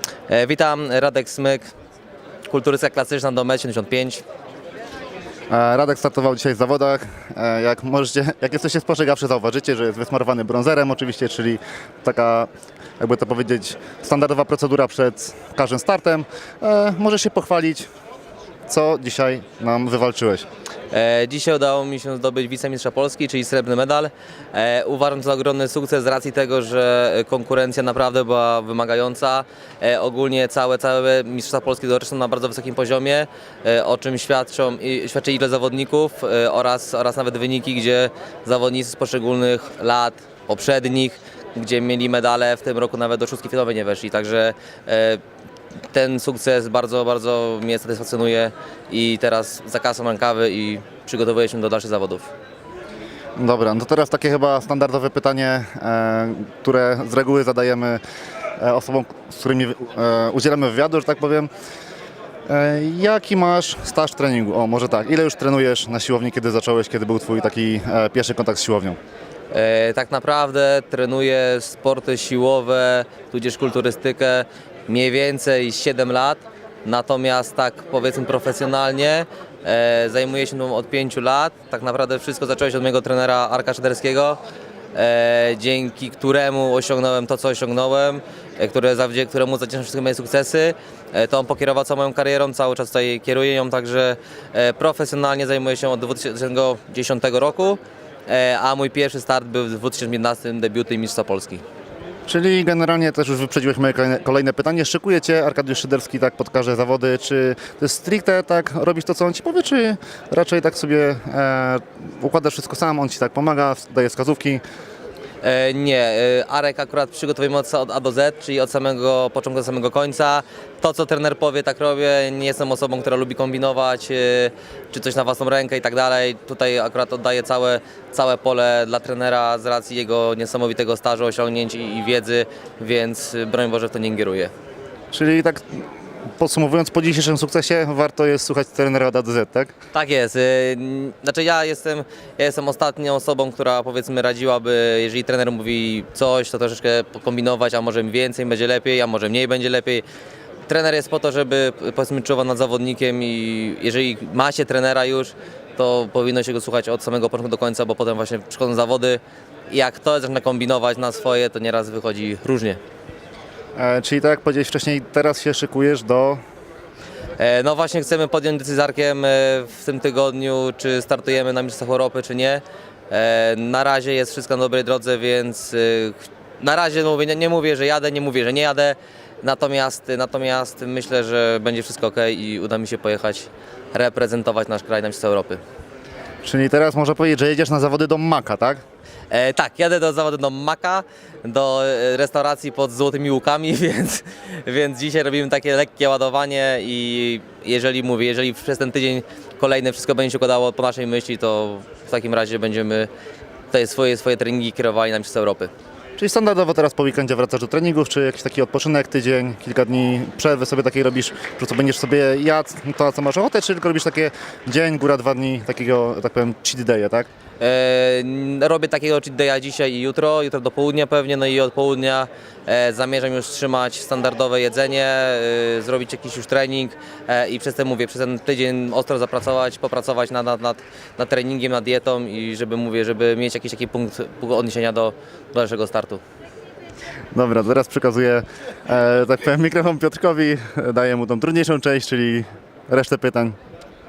E, Witam, Radek Smyk, kulturystyka klasyczna do 1,75 m. E, Radek startował dzisiaj w zawodach. E, Jak możecie, jak jesteście spostrzegawczy, zauważycie, że jest wysmarowany brązerem oczywiście, czyli taka, jakby to powiedzieć, standardowa procedura przed każdym startem. E, Możesz się pochwalić, co dzisiaj nam wywalczyłeś. E, Dzisiaj udało mi się zdobyć wicemistrza Polski, czyli srebrny medal. E, Uważam to za ogromny sukces z racji tego, że konkurencja naprawdę była wymagająca. E, Ogólnie całe, całe Mistrzostwa Polski są na bardzo wysokim poziomie, o czym świadczą, świadczy ile zawodników oraz, oraz nawet wyniki, gdzie zawodnicy z poszczególnych lat poprzednich, gdzie mieli medale, w tym roku nawet do szóstki finałowej nie weszli. Także ten sukces bardzo, bardzo mnie satysfakcjonuje i teraz za kasą rękawy i przygotowuję się do dalszych zawodów. Dobra, no to teraz takie chyba standardowe pytanie, e, które z reguły zadajemy e, osobom, z którymi e, udzielamy wywiadu, że tak powiem. E, Jaki masz staż treningu? O, może tak. Ile już trenujesz na siłowni, kiedy zacząłeś, kiedy był twój taki e, pierwszy kontakt z siłownią? E, tak naprawdę trenuję sporty siłowe, tudzież kulturystykę mniej więcej 7 lat, natomiast tak powiedzmy profesjonalnie e, zajmuję się tym od 5 lat. Tak naprawdę wszystko zaczęło się od mojego trenera Arka Szyderskiego, e, dzięki któremu osiągnąłem to, co osiągnąłem, e, które, któremu zaczynam wszystkie moje sukcesy. E, to on pokierował całą moją karierą, cały czas tutaj kieruję ją, także e, profesjonalnie zajmuję się od 2010 roku. E, a mój pierwszy start był w 2015 debiuty Mistrza Polski. Czyli generalnie też już wyprzedziłeś moje kolejne, pytanie. Szykuje cię Arkadiusz Szyderski tak pod każde zawody. Czy to jest stricte tak robisz to, co on ci powie, czy raczej tak sobie e, układasz wszystko sam, on ci tak pomaga, daje wskazówki? E, nie, e, Arek akurat przygotowujemy od, od A do Z, czyli od samego początku do samego końca. To, co trener powie, tak robię. Nie jestem osobą, która lubi kombinować, e, czy coś na własną rękę i tak dalej. Tutaj akurat oddaję całe, całe pole dla trenera z racji jego niesamowitego stażu, osiągnięć i, i wiedzy, więc broń Boże w to nie ingeruję. Czyli tak podsumowując, po dzisiejszym sukcesie warto jest słuchać trenera od A do Z, tak? Tak jest. y, Znaczy ja jestem, ja jestem ostatnią osobą, która powiedzmy radziłaby, jeżeli trener mówi coś, to troszeczkę kombinować, a może więcej będzie lepiej, a może mniej będzie lepiej. Trener jest po to, żeby powiedzmy czuwał nad zawodnikiem i jeżeli ma się trenera już, to powinno się go słuchać od samego początku do końca, bo potem właśnie przychodzą zawody i jak to zaczyna kombinować na swoje, to nieraz wychodzi różnie. E, czyli tak jak powiedziałeś wcześniej, teraz się szykujesz do... E, No właśnie chcemy podjąć decyzję e, w tym tygodniu, czy startujemy na Mistrzostwach Europy, czy nie. Na razie jest wszystko na dobrej drodze, więc na razie mówię, nie, nie mówię, że jadę, nie mówię, że nie jadę. Natomiast, natomiast myślę, że będzie wszystko ok i uda mi się pojechać reprezentować nasz kraj na Mistrzostwa Europy. Czyli teraz można powiedzieć, że jedziesz na zawody do Maka, tak? E, tak, jadę do zawodu do Maka, do e, restauracji pod Złotymi Łukami, więc, więc dzisiaj robimy takie lekkie ładowanie i jeżeli mówię, jeżeli przez ten tydzień kolejny wszystko będzie się układało po naszej myśli, to w takim razie będziemy tutaj swoje, swoje treningi kierowali na Mistrzostwa Europy. Czyli standardowo teraz po weekendzie wracasz do treningów, czy jakiś taki odpoczynek, tydzień, kilka dni przerwy sobie takiej robisz, że co będziesz sobie jadł to, co masz ochotę, czy tylko robisz takie dzień, góra dwa dni takiego, tak powiem, cheat day'e, tak? E, robię takiego cheat day'a dzisiaj i jutro, jutro do południa pewnie, no i od południa e, zamierzam już trzymać standardowe jedzenie, e, zrobić jakiś już trening e, i przez ten mówię, przez ten tydzień ostro zapracować, popracować nad, nad, nad, nad treningiem, nad dietą i żeby mówię, żeby mieć jakiś taki punkt, punkt odniesienia do dalszego startu. Dobra, teraz przekazuję, e, tak powiem, mikrofon Piotrkowi, daję mu tą trudniejszą część, czyli resztę pytań.